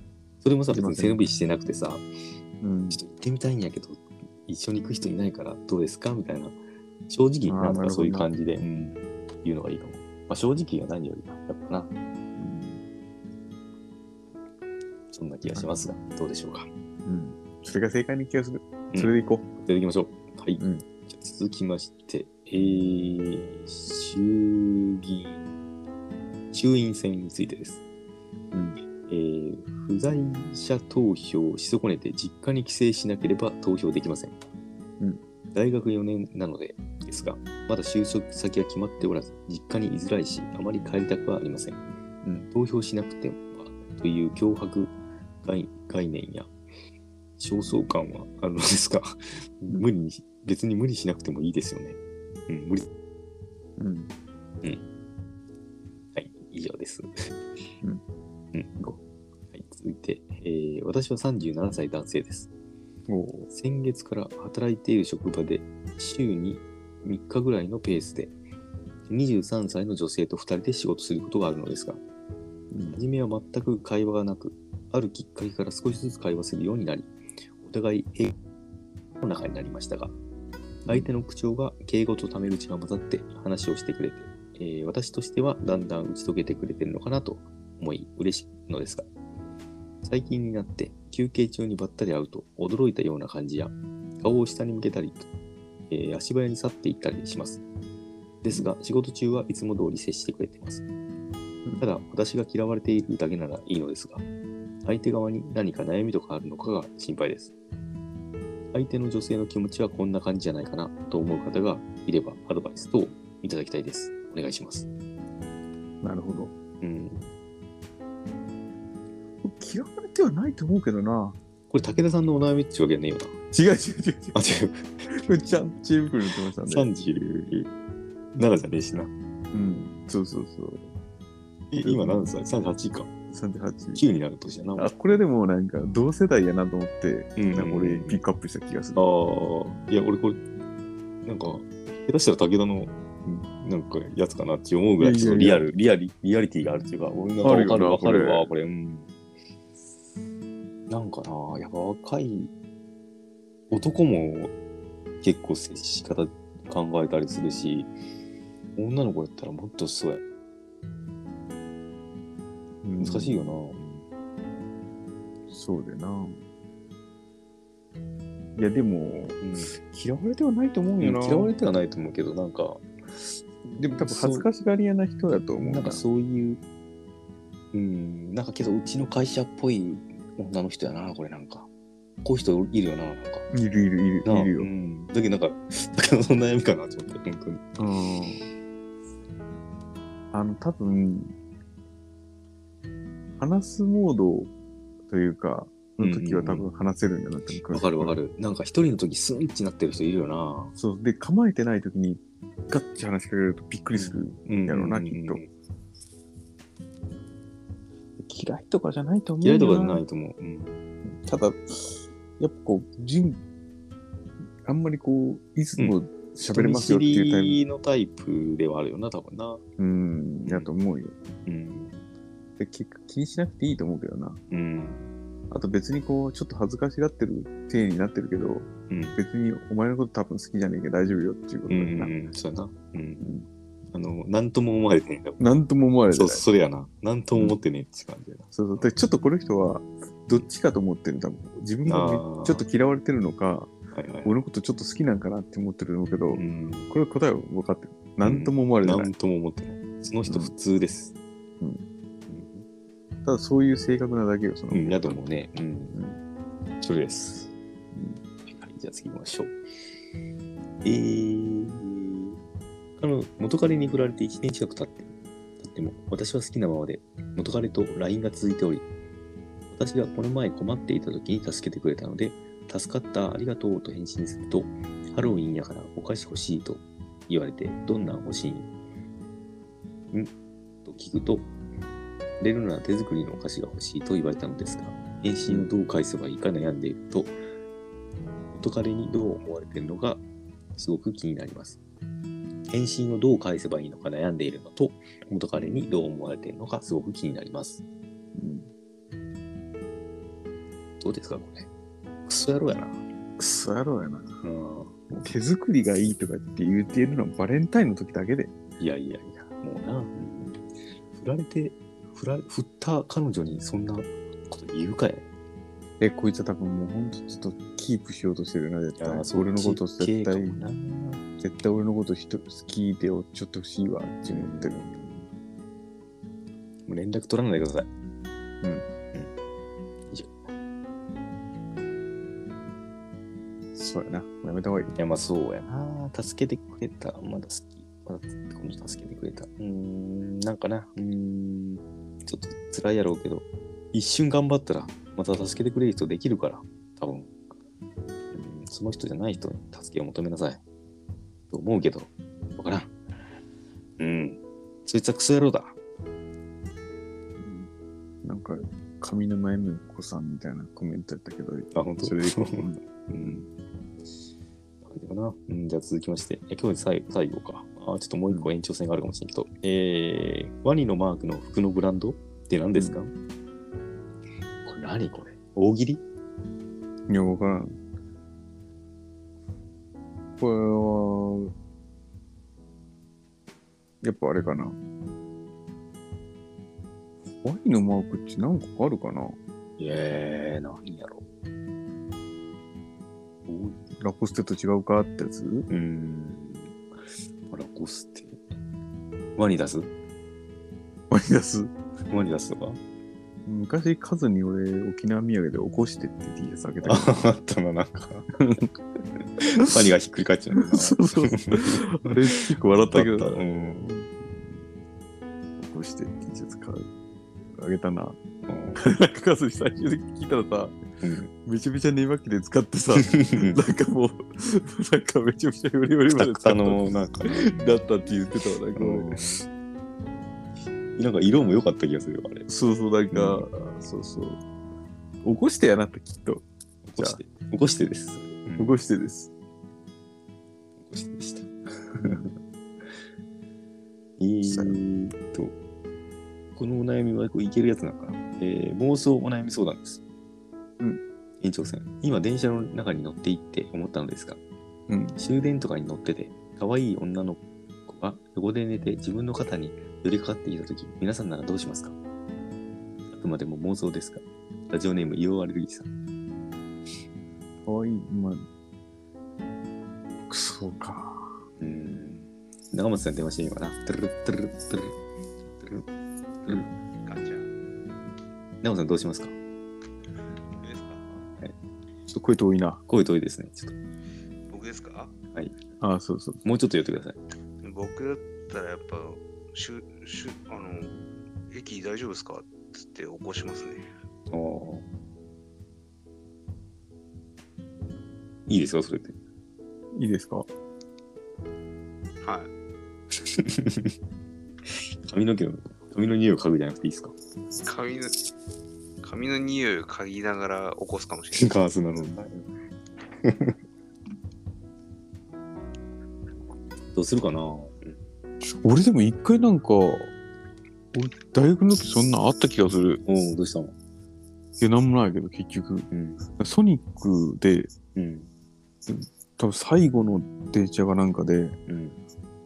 それもさ、別に背伸びしてなくてさ、うん。ちょっと行ってみたいんやけど、一緒に行く人いないからどうですかみたいな、正直、あーなんなかるほどなそういう感じで、うん、言うのがいいかも。まあ、正直が何よりな、やっぱな、そんな気がしますが、どうでしょうか。うん。それが正解な気がする。うんそれでいこいただきましょう。はい。うんじゃあ続きまして、えー、衆議院、衆院選についてです。うん。えー、不在者投票をし損ねて実家に帰省しなければ投票できません。うん大学4年なのでですが、まだ就職先は決まっておらず、実家に居づらいし、あまり帰りたくはありません。うん投票しなくてはという脅迫概概念や焦燥感はあるのですが、 無理に、別に無理しなくてもいいですよね。うん、無理。うん。はい、以上です。んうん、はい、続いて、えー私は37歳男性です。おう先月から働いている職場で週に3日ぐらいのペースで23歳の女性と2人で仕事することがあるのですがうん。初めは全く会話がなくあるきっかけから少しずつ会話するようになりお互い英語の中になりましたが相手の口調が敬語とタメ口が混ざって話をしてくれて、えー私としてはだんだん打ち解けてくれてるのかなと思い嬉しいのですが最近になって休憩中にばったり会うと驚いたような感じや顔を下に向けたり、えー足早に去っていったりしますですが仕事中はいつも通り接してくれていますただ私が嫌われているだけならいいのですが相手側に何か悩みとかあるのかが心配です相手の女性の気持ちはこんな感じじゃないかなと思う方がいればアドバイス等いただきたいですお願いしますなるほど。うん嫌われてはないと思うけどな。これ武田さんのお悩みっていうわけじゃねえよな違う違う違うあ違う違う。ちゃんチームクルーってましたね。 37じゃねえしなうん。そうそうそう。え今何歳 ?38 か38。 9になる年やなあ、これでもなんか同世代やなと思って、うんなんか俺ピックアップした気がする。ああ、いや、俺これ、なんか、下手したら武田の、なんか、やつかなって思うぐらい、いちょやっといリやアいル、リアリ、リアリティがあるっていうか、俺なんかあるわよかるなわかるわ、ここれ、うん。なんかな、やっぱ若い男も結構接し方考えたりするし、女の子やったらもっとそうや。うん難しいよな。そうだよないやでもうん嫌われてはないと思う嫌よな、われてはないと思うけど、なんか、でも多分恥ずかしがり屋な人だと思うなんかそういう、うん、なんかけど、うちの会社っぽい女の人やな、これなんか。こういう人いるよな、なんか。いるいるいるなあいるよ、うんだけどなんか、だからその悩みかな、ちょっと、本当に。うんあの多分話すモードというかの時は多分話せるんだなってわかるわかる。なんか一人の時スンッチなってる人いるよな。そうで構えてない時にガッて話しかけるとびっくりする、うんやろうなきっと嫌いとかじゃないと思嫌いとかじゃないと思う。うんただ、やっぱこう、人、あんまりこう、いつも喋れますよっていうタ人見イ知りのタイプではあるよな、多分な。プ、うん、やと思うよ。うん。で結果気にしなくていいと思うけどな。うん。あと別にこう、ちょっと恥ずかしがってる体になってるけど、うん。別にお前のこと多分好きじゃねえけど大丈夫よっていうことうだよん。な。うんそうやな。うん。うんあの、なんとも思われてねえ。多分なんとも思われてそなう、い。それやな。なんとも思ってねえって感じやな。そうそう。で、ちょっとこの人は、どっちかと思ってる。多分、自分がめあーちょっと嫌われてるのか、はいはい。俺のことちょっと好きなんかなって思ってると思うけど、うん。これ答えは分かってる。なんとも思われてなない。んとも思ってない。その人普通です。ううんん。ただそういう性格なだけよ、その。うん、だと思うね。うん。それです。はい、じゃあ次行きましょう。えー、あの、元彼に振られて1年近く経って、経っても、私は好きなままで、元彼と LINE が続いており、私がこの前困っていた時に助けてくれたので、助かった、ありがとうと返信すると、ハロウィンやからお菓子欲しいと言われて、どんなん欲しいんと聞くと、レルナは手作りのお菓子が欲しいと言われたのですが、返信をどう返せばいいか悩んでいると、元彼にどう思われてるのかすごく気になります。返信をどう返せばいいのか悩んでいるのと、元彼にどう思われているのかすごく気になります。どうですか、これ。クソ野郎やな。くそ野郎やな。うん。もう手作りがいいとかって言ってるのはバレンタインの時だけで。いやいやいや、もうな。うん振られて、振ら、振った彼女にそんなこと言うかい。え、こいつは多分もうほんとちょっとキープしようとしてるな、絶対。俺のこと系絶かも対、な。絶対俺のこと人好きでおっちょっと欲しいわって思ってる。もう連絡取らないでください。うん以上そうやな。もうやめた方がいい。いや、まあそうやな。助けてくれた。まだ好き。まだこの人助けてくれた。うーん、なんかな。うーん、ちょっと辛いやろうけど、一瞬頑張ったら、また助けてくれる人できるから、多分。うんその人じゃない人に助けを求めなさい。と思うけど、わからん。うん。そいつはクソ野郎だ。なんか、上沼恵美子さんみたいなコメントやったけど、あ、本当それで、うんうん。なんでかな。うん、じゃあ続きまして、いや今日最後最後か。あーちょっともう一個延長戦があるかもしれんけど、えー、ワニのマークの服のブランドって何ですか、これ何これ大喜利いや、わからん。これは、やっぱあれかな。ワインのマークって何個かあるかなえー、何やろラコステと違うかってやつう。うーん。ラコステ。ワニ出すワイン出す。ワニ出すとか昔、カズに俺、沖縄土産で起こしてって T シャツあげたけああったな、なんか。ワニがひっくり返っちゃうな。ど。そうそうそう。あれ、結構笑ったけあど。ったうん。起こしてって T シャツ買うあげたな。うんなんかカズに最終的に聞いたらうさ、んめちゃめちゃ寝巻きで使って さ、なんかもう、なんかめちゃめちゃよりよりくたまでくたの、なんか、だったって言ってたわ、なんか俺、なんか色も良かった気がするよ、あれ。そうそう、なんか、そうそう。起こしてやなって、きっと。起こして。起こしてです。起起ここしてです。してでした。 えーっと、このお悩みはこういけるやつなのかな、えー妄想お悩み相談です。うん。園長さん、今電車の中に乗っていって思ったのですが、うん。終電とかに乗ってて、可愛い女の子が横で寝て自分の肩に寄りかかっていたとき、皆さんならどうしますかあくまでも妄想ですが、ラジオネーム、硫黄アレルギーさん。かわいい、まあ、くそか。うーん。長松さん電話してみようかな。トゥルルットゥルルットゥルルットゥルルットゥルルッガチャ。長松さんどうしますか僕ですかちょっと声遠いな。声遠いですね。ちょっ僕ですかああ、そうそう。と、もうちょっと寄ってください。僕だったらやっぱ、しゅ、しゅ、あの、駅大丈夫ですかつって起こしますね。おいいですかそれで。いいですかはい。髪の毛の、髪の匂いを嗅ぐじゃなくていいですか髪の髪の匂いを嗅ぎながら起こすかもし れない。ガースなの。どうするかな俺でも一回なんか、俺、大学の時そんなんあった気がする。おおどうしたのいや、なんもないけど、結局。うん。ソニックで、うん。多分最後の電車がなんかで、うん。